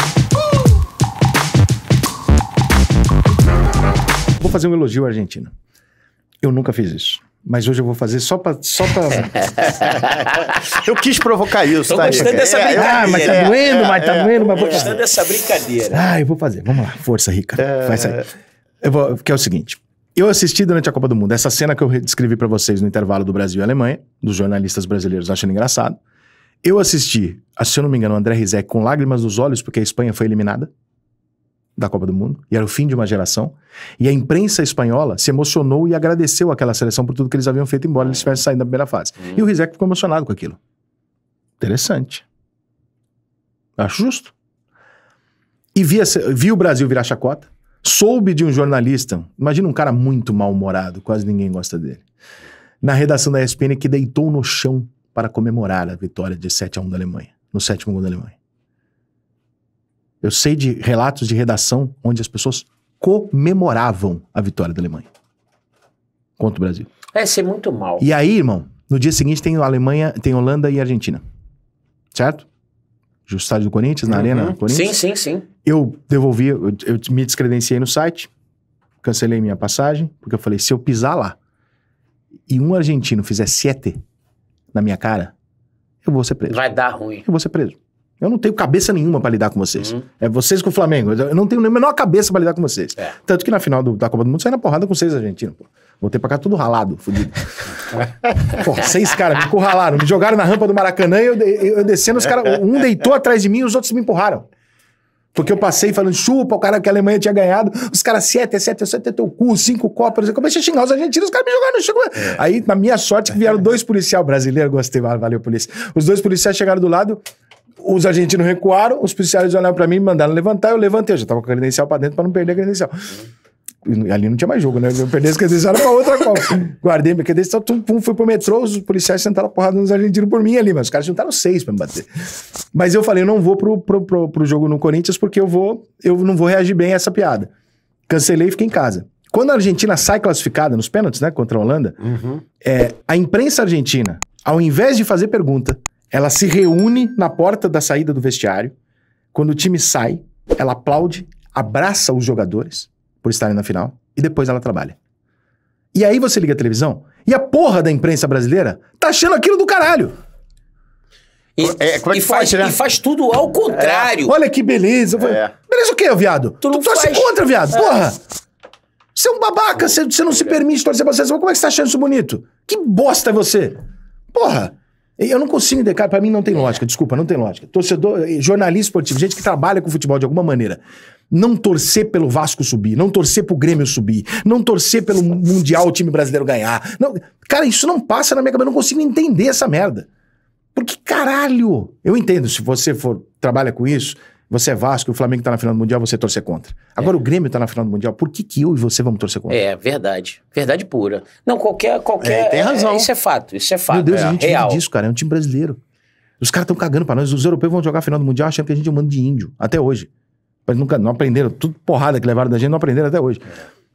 Vou fazer um elogio à Argentina. Eu nunca fiz isso. Mas hoje eu vou fazer só pra. Só pra... Eu quis provocar isso, Tô tá? gostando dessa É, brincadeira. ah, mas tá é, doendo, é, mas tá é. doendo, mas vou Gostando dessa brincadeira. Ah, eu vou fazer. Vamos lá. Força, Rica. Vai sair. Eu vou, que é o seguinte. Eu assisti durante a Copa do Mundo essa cena que eu re- descrevi pra vocês no intervalo do Brasil e Alemanha, dos jornalistas brasileiros achando engraçado. Eu assisti, a- se eu não me engano, o André Rizek com lágrimas nos olhos porque a Espanha foi eliminada da Copa do Mundo e era o fim de uma geração. E a imprensa espanhola se emocionou e agradeceu aquela seleção por tudo que eles haviam feito, embora eles tivessem saído da primeira fase. E o Rizek ficou emocionado com aquilo. Interessante. Acho justo. E vi, vi o Brasil virar chacota. Soube de um jornalista, imagina um cara muito mal-humorado, quase ninguém gosta dele, na redação da ESPN que deitou no chão para comemorar a vitória de 7 a 1 da Alemanha, no sétimo gol da Alemanha. Eu sei de relatos de redação onde as pessoas comemoravam a vitória da Alemanha contra o Brasil. É ser muito mal. E aí, irmão, no dia seguinte tem a Alemanha, tem Holanda e Argentina. Certo? No estádio do Corinthians, na Arena do Corinthians. Sim, sim, sim. Eu devolvi, eu, eu me descredenciei no site, cancelei minha passagem, porque eu falei, se eu pisar lá e um argentino fizer sete na minha cara, eu vou ser preso. Vai dar ruim. Eu vou ser preso. Eu não tenho cabeça nenhuma pra lidar com vocês. Uhum. É vocês com o Flamengo. Eu não tenho nem a menor cabeça pra lidar com vocês. É. Tanto que na final do- da Copa do Mundo saí na porrada com seis argentinos. Pô. Voltei pra cá tudo ralado, fudido. pô, seis caras me encurralaram, me jogaram na rampa do Maracanã e eu, de- eu descendo, os caras. Um deitou atrás de mim e os outros me empurraram. Porque eu passei falando, chupa, o cara que a Alemanha tinha ganhado. Os caras, sete, sete, sete, é teu cu, cinco copas. Eu comecei a xingar os argentinos, os caras me jogaram no chão. Aí, na minha sorte, que vieram dois policiais brasileiros, gostei, valeu, polícia. Os dois policiais chegaram do lado, os argentinos recuaram, os policiais olharam pra mim, me mandaram levantar, eu levantei, eu já tava com a credencial pra dentro pra não perder a credencial. E ali não tinha mais jogo, né? Eu perdi credencial era pra outra Copa. Guardei minha credencial, tum, pum, fui pro metrô, os policiais sentaram a porrada nos argentinos por mim ali, mas os caras juntaram seis pra me bater. Mas eu falei, eu não vou pro, pro, pro, pro jogo no Corinthians porque eu vou, eu não vou reagir bem a essa piada. Cancelei e fiquei em casa. Quando a Argentina sai classificada nos pênaltis, né, contra a Holanda, é, a imprensa argentina, ao invés de fazer pergunta, ela se reúne na porta da saída do vestiário. Quando o time sai, ela aplaude, abraça os jogadores por estarem na final e depois ela trabalha. E aí você liga a televisão e a porra da imprensa brasileira tá achando aquilo do caralho. E, É, como é e que faz, faz, né? e faz tudo ao contrário. Olha que beleza. É. Beleza o quê, viado? Tu não torce faz- contra, viado. Porra. Você é um babaca, você, você não se permite torcer pra seleção. Como é que você tá achando isso bonito? Que bosta é você? Porra. Eu não consigo entender, cara, pra mim não tem lógica, desculpa, não tem lógica. Torcedor, jornalista esportivo, gente que trabalha com futebol de alguma maneira, não torcer pelo Vasco subir, não torcer pro Grêmio subir, não torcer pelo Mundial o time brasileiro ganhar. Não, cara, isso não passa na minha cabeça, eu não consigo entender essa merda. Porque caralho! Eu entendo, se você for trabalha com isso, você é Vasco, o Flamengo tá na final do Mundial, você torcer contra. Agora o Grêmio tá na final do Mundial, por que, que eu e você vamos torcer contra? É, verdade. Verdade pura. Não, qualquer. qualquer É, tem razão. Isso é fato. Isso é fato. Meu Deus, é a gente real. vive disso, cara. É um time brasileiro. Os caras estão cagando pra nós. Os europeus vão jogar a final do Mundial achando que a gente é um mando de índio. Até hoje. Mas nunca, não aprenderam. Tudo porrada que levaram da gente, não aprenderam até hoje.